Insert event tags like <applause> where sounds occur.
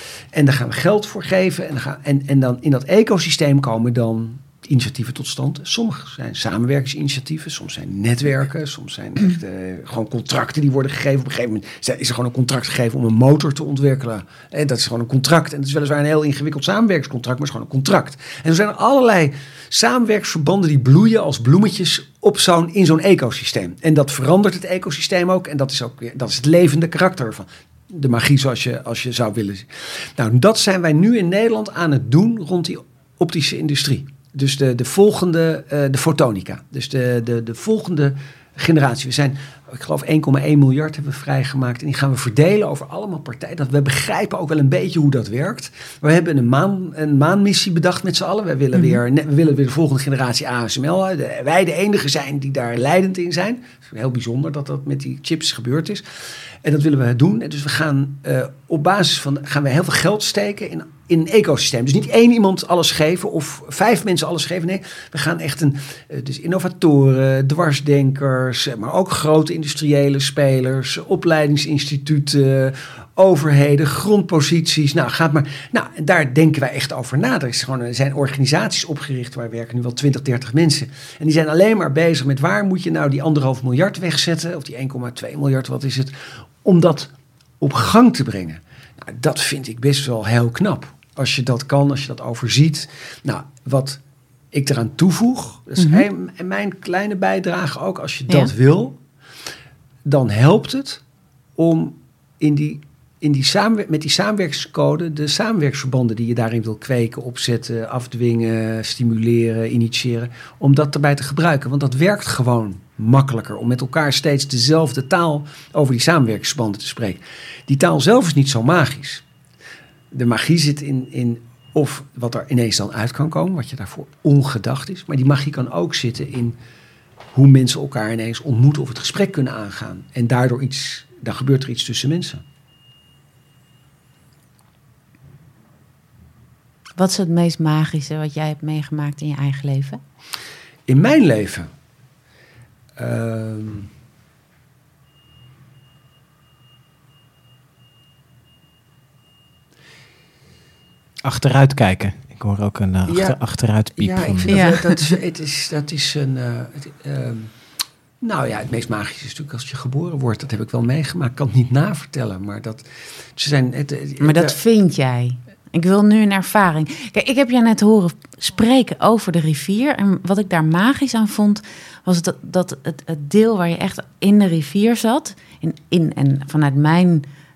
En daar gaan we geld voor geven. En gaan, en, en dan in dat ecosysteem komen dan initiatieven tot stand. Sommige zijn samenwerkingsinitiatieven, soms zijn netwerken, soms zijn echt uh, gewoon contracten die worden gegeven. Op een gegeven moment is er gewoon een contract gegeven om een motor te ontwikkelen. En dat is gewoon een contract. En het is weliswaar een heel ingewikkeld samenwerkingscontract, maar het is gewoon een contract. En er zijn er allerlei samenwerksverbanden die bloeien als bloemetjes op zo'n, in zo'n ecosysteem. En dat verandert het ecosysteem ook. En dat is ook dat is het levende karakter van de magie zoals je, als je zou willen. Nou, dat zijn wij nu in Nederland aan het doen rond die optische industrie. Dus de, de volgende, uh, de fotonica. Dus de, de, de volgende generatie. We zijn, ik geloof 1,1 miljard hebben we vrijgemaakt. En die gaan we verdelen over allemaal partijen. Dat we begrijpen ook wel een beetje hoe dat werkt. We hebben een, maan, een maanmissie bedacht met z'n allen. We willen, mhm. weer, we willen weer de volgende generatie ASML. De, wij de enige zijn die daar leidend in zijn. Het is heel bijzonder dat dat met die chips gebeurd is. En dat willen we doen. En dus we gaan uh, op basis van gaan we heel veel geld steken in in een ecosysteem. Dus niet één iemand alles geven of vijf mensen alles geven. Nee, we gaan echt een. Eh, dus innovatoren, dwarsdenkers, eh, maar ook grote industriële spelers, opleidingsinstituten, overheden, grondposities. Nou, gaat maar. Nou, daar denken wij echt over na. Er, is gewoon, er zijn organisaties opgericht waar werken nu wel 20, 30 mensen. En die zijn alleen maar bezig met waar moet je nou die anderhalf miljard wegzetten, of die 1,2 miljard, wat is het, om dat op gang te brengen. Nou, dat vind ik best wel heel knap als je dat kan, als je dat overziet. Nou, wat ik eraan toevoeg, dus mm mijn kleine bijdrage ook, als je dat wil, dan helpt het om in die, in die samenwer met die samenwerkingscode de samenwerksverbanden die je daarin wil kweken, opzetten, afdwingen, stimuleren, initiëren, om dat erbij te gebruiken. Want dat werkt gewoon makkelijker om met elkaar steeds dezelfde taal over die samenwerkingsverbanden te spreken. Die taal zelf is niet zo magisch de magie zit in, in of wat er ineens dan uit kan komen, wat je daarvoor ongedacht is. Maar die magie kan ook zitten in hoe mensen elkaar ineens ontmoeten of het gesprek kunnen aangaan. En daardoor iets, dan gebeurt er iets tussen mensen. Wat is het meest magische wat jij hebt meegemaakt in je eigen leven? In mijn leven? Ehm, Achteruit kijken. Ik hoor ook een uh, achter, ja, achteruit piep. Ja, ik vind ja. Dat, dat, is, <laughs> het is, dat is een... Uh, het, uh, nou ja, het meest magische is natuurlijk als je geboren wordt. Dat heb ik wel meegemaakt. Ik kan het niet navertellen, maar dat... Ze zijn, het, maar dat vind jij? Ik wil nu een ervaring. Kijk, ik heb jij net horen spreken over de rivier. En wat ik daar magisch aan vond, was dat, dat het, het deel waar je echt in de rivier zat. In, in, en vanuit mijn